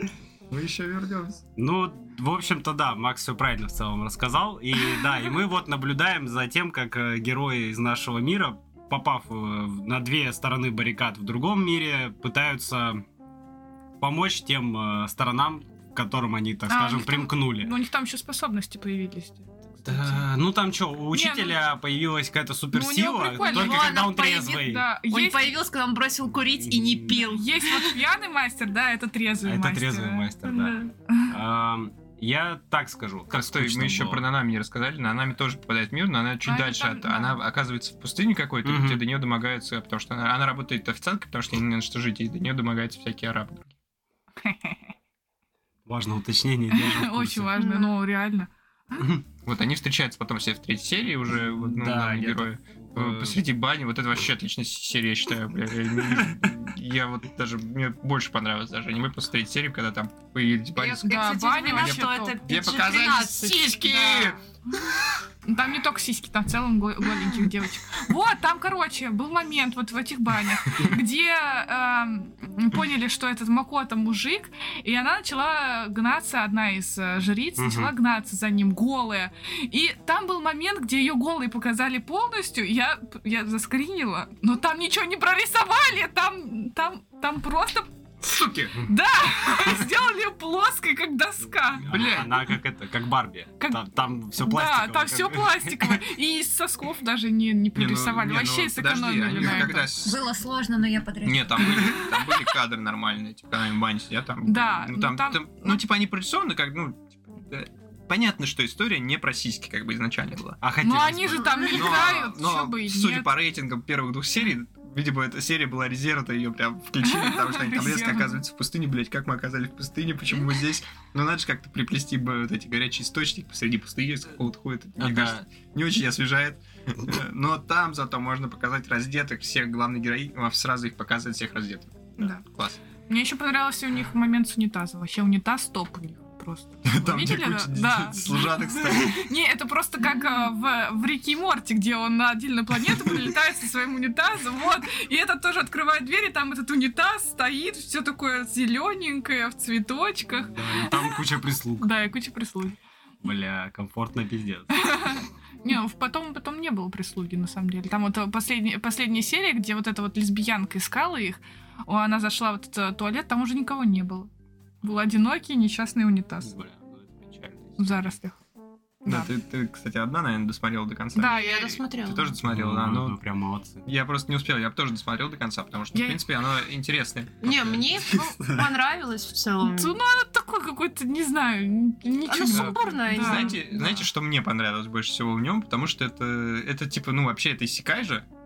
Мы еще вернемся. Ну, в общем-то, да, Макс все правильно в целом рассказал. И да, и мы вот наблюдаем за тем, как э, герои из нашего мира, попав э, в- на две стороны баррикад в другом мире, пытаются помочь тем э, сторонам, к которым они, так А, скажем, ну, там- примкнули. Ну, у них там еще способности появились. кстати. Да, ну там что, у учителя появилась какая-то суперсила, Ну, прикольно. только Ну, когда она он появит- трезвый. Да, Он есть, появился, когда он бросил курить и не пил. есть вот пьяный мастер, да, это А трезвый это мастер. трезвый да. мастер, да. Ам, Я так скажу. Как стой, скучно мы еще было. про Нанами не рассказали. Нанами тоже попадает в мир, но она чуть Она дальше. там, от- да. Она оказывается в пустыне какой-то, Мгм. где до нее домогаются, потому что она, она работает официанткой, потому что ей не на что жить, и до нее домогаются всякие арабы. Важное уточнение. держим в курсе. Очень важно, Да. ну, реально. Вот они встречаются потом все в третьей серии уже, вот, ну, Да, главные я герои. э, Э, Посреди бани, вот это вообще отличная с- серия, я считаю, бля, я, не вижу. Я вот даже, мне больше понравилось даже аниме после третьей серии, когда там появились бани. с- Да, Я, кстати, баня удивлена, вообще что топ. это Мне показались сиськи! Ну, Там не только сиськи, там в целом го- голеньких девочек. Вот, там, короче, был момент вот в этих банях, где эм, поняли, что этот Макота мужик, и она начала гнаться, одна из э, жриц, Мгм. начала гнаться за ним голая. И там был момент, где ее голые показали полностью, я, я заскринила, но там ничего не прорисовали, там, там, там просто Суки! сделали плоской, как доска. Бля, она как это, как Барби. Как- Там, все пластиковое. Да, там как все бы. пластиковое. И из сосков даже не, не Не, ну, прорисовали. не, ну, Вообще подожди, сэкономили они на когда этом. с- Было сложно, но я подрезала. Не, там были, там были кадры нормальные, типа, когда они в бане сидят, там... Да, ну, ну, там, там- там- ну, типа, они прорисованы, как, ну, типа, да. понятно, что история не про сиськи, как бы, изначально была. А хотелось Ну они бы. же там не Но- играют, но, чё бы и судя нет. по рейтингам первых двух серий, видимо, эта серия была резерва, ее прям включили, потому что они там резко Резерва. оказываются в пустыне, блять, как мы оказались в пустыне, почему мы здесь? Ну, надо же как-то приплести бы вот эти горячие источники посреди пустыни, из какого-то ходит. Ага. Мне кажется, не очень освежает. Но там зато можно показать раздетых всех главных героинь, а сразу их показывать всех раздетых. Да. Класс. Мне еще понравился у них момент с унитазом. Вообще унитаз топ у них просто. Там где Видели, куча да? Да. служанок стоит. Не, это просто как э, в, в Рике и Морти, где он на отдельную планету прилетает со своим унитазом, вот. И это тоже открывает двери, там этот унитаз стоит, все такое зелененькое, в цветочках. Да, и ну, Там куча прислуг. Да, и куча прислуги. Бля, комфортно пиздец. Не, ну, в- потом, потом не было прислуги, на самом деле. Там вот э, последняя, последняя серия, где вот эта вот лесбиянка искала их, о, она зашла в этот э, туалет, там уже никого не было. Был одинокий несчастный унитаз Бля, ну это печально. в зарослях. Да, Да. ты- ты, кстати, одна, наверное, досмотрела до конца. Да, Я я досмотрела. Ты тоже досмотрела, да? Ну, Ну, ну, прям молодцы. Я просто не успел, я бы тоже досмотрел до конца, потому что, ну, Я- в принципе, оно интересное. Не, мне ну, понравилось в целом. Ну, она такой какой-то, не знаю, н- Она ничего. сумбурная, не Да. знаю. Знаете, знаете, что мне понравилось больше всего в нем? Потому что это, это типа, ну, вообще, это Исикай же,